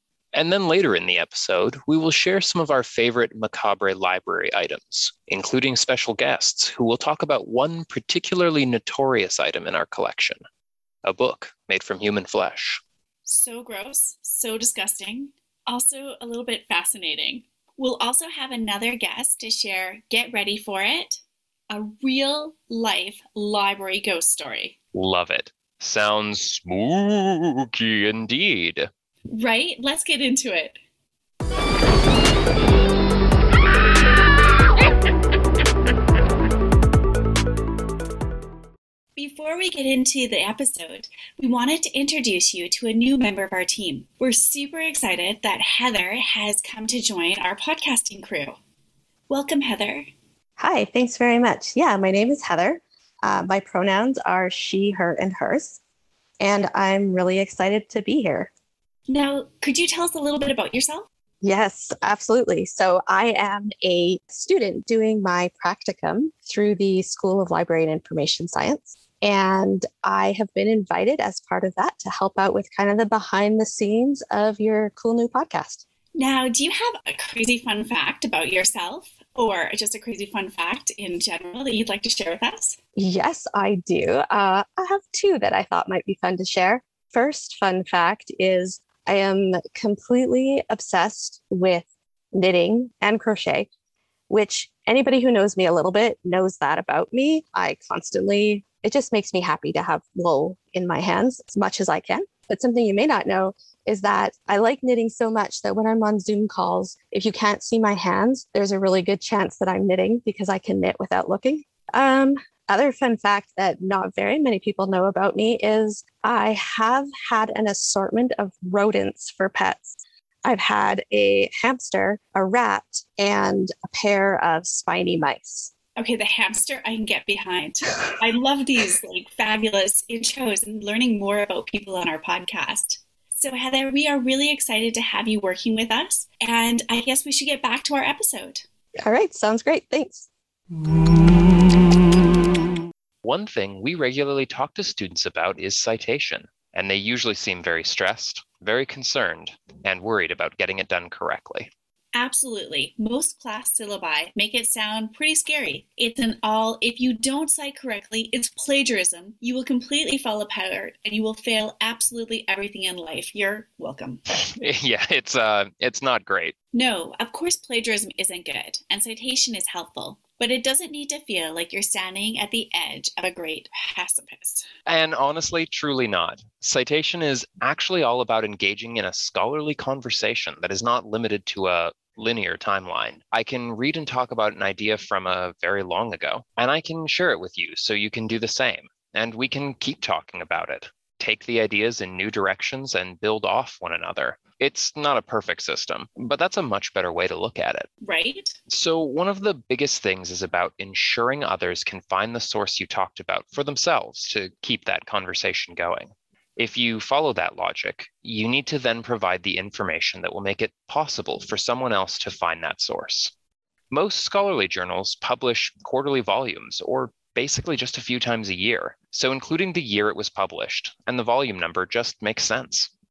And then later in the episode, we will share some of our favorite macabre library items, including special guests who will talk about one particularly notorious item in our collection a book made from human flesh. So gross, so disgusting, also a little bit fascinating. We'll also have another guest to share Get Ready for It, a real life library ghost story. Love it. Sounds spooky indeed. Right? Let's get into it. Before we get into the episode, we wanted to introduce you to a new member of our team. We're super excited that Heather has come to join our podcasting crew. Welcome, Heather. Hi, thanks very much. Yeah, my name is Heather. Uh, my pronouns are she, her, and hers. And I'm really excited to be here. Now, could you tell us a little bit about yourself? Yes, absolutely. So, I am a student doing my practicum through the School of Library and Information Science. And I have been invited as part of that to help out with kind of the behind the scenes of your cool new podcast. Now, do you have a crazy fun fact about yourself or just a crazy fun fact in general that you'd like to share with us? Yes, I do. Uh, I have two that I thought might be fun to share. First fun fact is I am completely obsessed with knitting and crochet, which anybody who knows me a little bit knows that about me. I constantly it just makes me happy to have wool in my hands as much as I can. But something you may not know is that I like knitting so much that when I'm on Zoom calls, if you can't see my hands, there's a really good chance that I'm knitting because I can knit without looking. Um, other fun fact that not very many people know about me is I have had an assortment of rodents for pets. I've had a hamster, a rat, and a pair of spiny mice okay, the hamster I can get behind. I love these like fabulous intros and learning more about people on our podcast. So, Heather, we are really excited to have you working with us. And I guess we should get back to our episode. All right, sounds great. Thanks. One thing we regularly talk to students about is citation, and they usually seem very stressed, very concerned, and worried about getting it done correctly. Absolutely. Most class syllabi make it sound pretty scary. It's an all, if you don't cite correctly, it's plagiarism. You will completely fall apart and you will fail absolutely everything in life. You're welcome. yeah, it's uh it's not great. No, of course plagiarism isn't good and citation is helpful. But it doesn't need to feel like you're standing at the edge of a great precipice. And honestly, truly not. Citation is actually all about engaging in a scholarly conversation that is not limited to a linear timeline. I can read and talk about an idea from a very long ago, and I can share it with you so you can do the same. And we can keep talking about it, take the ideas in new directions, and build off one another. It's not a perfect system, but that's a much better way to look at it. Right. So, one of the biggest things is about ensuring others can find the source you talked about for themselves to keep that conversation going. If you follow that logic, you need to then provide the information that will make it possible for someone else to find that source. Most scholarly journals publish quarterly volumes, or basically just a few times a year. So, including the year it was published and the volume number just makes sense.